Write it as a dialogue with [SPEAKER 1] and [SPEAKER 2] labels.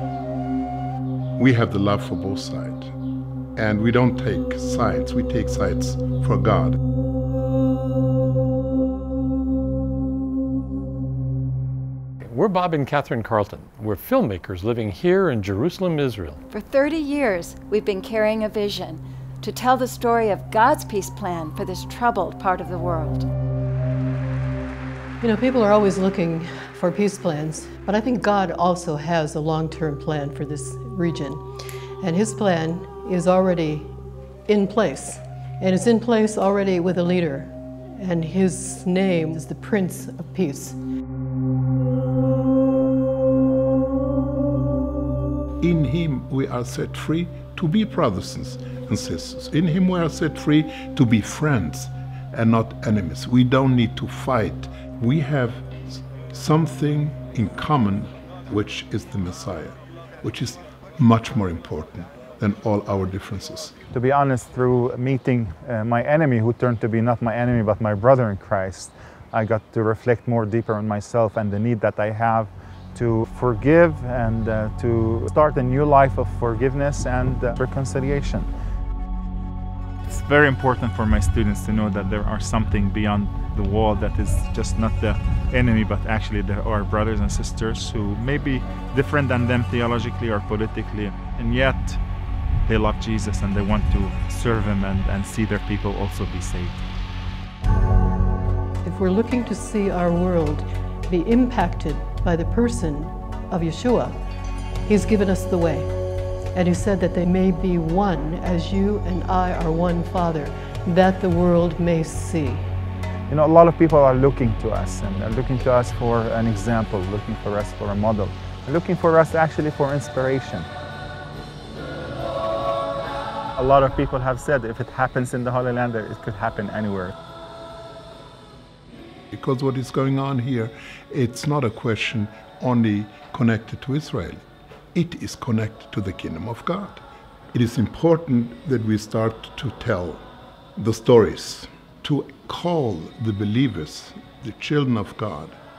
[SPEAKER 1] we have the love for both sides. And we don't take sides, we take sides for God.
[SPEAKER 2] We're Bob and Catherine Carlton. We're filmmakers living here in Jerusalem, Israel.
[SPEAKER 3] For 30 years, we've been carrying a vision to tell the story of God's peace plan for this troubled part of the world.
[SPEAKER 4] You know, people are always looking for peace plans, but I think God also has a long term plan for this region. And His plan is already in place, and it's in place already with a leader, and His name is the Prince of Peace.
[SPEAKER 1] In Him we are set free to be brothers and sisters. In Him we are set free to be friends and not enemies. We don't need to fight. We have something in common, which is the Messiah, which is much more important than all our differences.
[SPEAKER 5] To be honest, through meeting uh, my enemy, who turned to be not my enemy but my brother in Christ, I got to reflect more deeper on myself and the need that I have to forgive and uh, to start a new life of forgiveness and uh, reconciliation. It's very important for my students to know that there are something beyond the wall that is just not the enemy but actually the, are brothers and sisters who may be different than them theologically or politically and yet they love Jesus and they want to serve him and, and see their people also be saved.
[SPEAKER 4] If we're looking to see our world be impacted by the person of Yeshua, He's given us the way. And He said that they may be one as you and I are one, Father, that the world may see.
[SPEAKER 5] You know, a lot of people are looking to us and are looking to us for an example, looking for us for a model, looking for us actually for inspiration. A lot of people have said if it happens in the Holy Land, it could happen anywhere.
[SPEAKER 1] Because what is going on here, it's not a question only connected to Israel. It is connected to the kingdom of God. It is important that we start to tell the stories, to call the believers, the children of God,